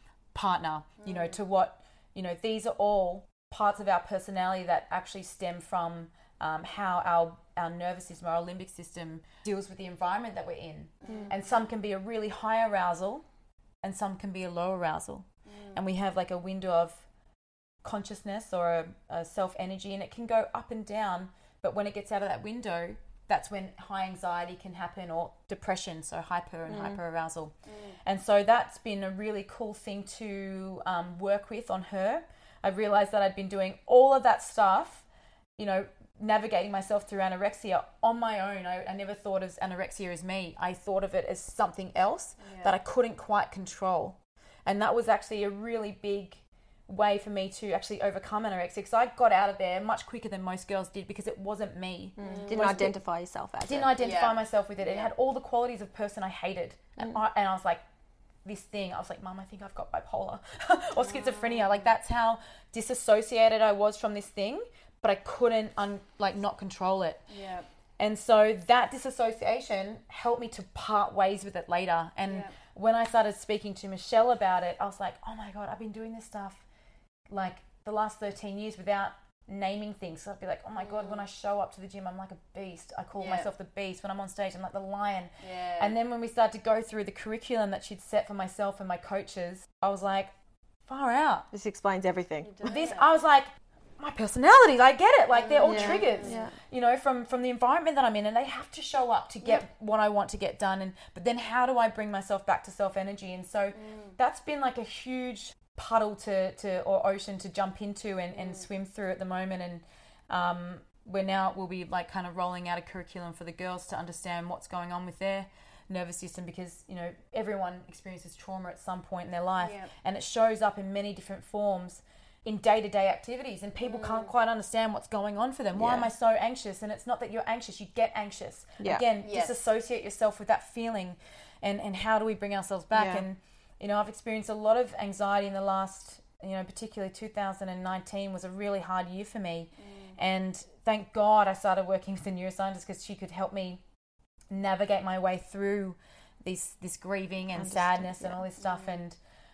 partner you know mm. to what you know these are all parts of our personality that actually stem from um, how our our nervous system, our limbic system deals with the environment that we're in. And some can be a really high arousal, and some can be a low arousal. And we have like a window of consciousness or a, a self energy, and it can go up and down. But when it gets out of that window, that's when high anxiety can happen or depression, so hyper and hyper arousal. And so that's been a really cool thing to um, work with on her. I realized that I'd been doing all of that stuff, you know, navigating myself through anorexia on my own. I, I never thought of anorexia as me. I thought of it as something else that I couldn't quite control. And that was actually a really big way for me to actually overcome anorexia because I got out of there much quicker than most girls did because it wasn't me. Mm. Didn't Most identify yourself as didn't it. identify Yeah. myself with it. It had all the qualities of person I hated, and, mm. I, and I was like, this thing. I was like, Mum, I think I've got bipolar or mm. schizophrenia. Like that's how disassociated I was from this thing, but I couldn't un- like not control it. Yeah. And so that disassociation helped me to part ways with it later. And Yeah. when I started speaking to Michelle about it, I was like, oh my God, I've been doing this stuff like the last 13 years without naming things. So I'd be like, oh my God, when mm. I show up to the gym, I'm like a beast. I call Yeah. myself the beast. When I'm on stage, I'm like the lion. Yeah. And then when we started to go through the curriculum that she'd set for myself and my coaches, I was like, far out. This explains everything. This, I was like, my personality, I get it. Like they're all Yeah, triggers, yeah. you know, from from the environment that I'm in, and they have to show up to get what I want to get done. And but then how do I bring myself back to self energy? And so that's been like a huge puddle to to or ocean to jump into and, and swim through at the moment. And um, we're now we'll be like kind of rolling out a curriculum for the girls to understand what's going on with their nervous system because you know everyone experiences trauma at some point in their life and it shows up in many different forms in day-to-day activities and people can't mm. quite understand what's going on for them. Why am i so anxious? And it's not that you're anxious you get anxious. Yeah. again Yes. disassociate yourself with that feeling and and how do we bring ourselves back? Yeah. and you know i've experienced a lot of anxiety in the last you know particularly 2019 was a really hard year for me. Mm. And thank god i started working with a neuroscientist because she could help me navigate my way through this this grieving and Understand, sadness and all this stuff. Mm. And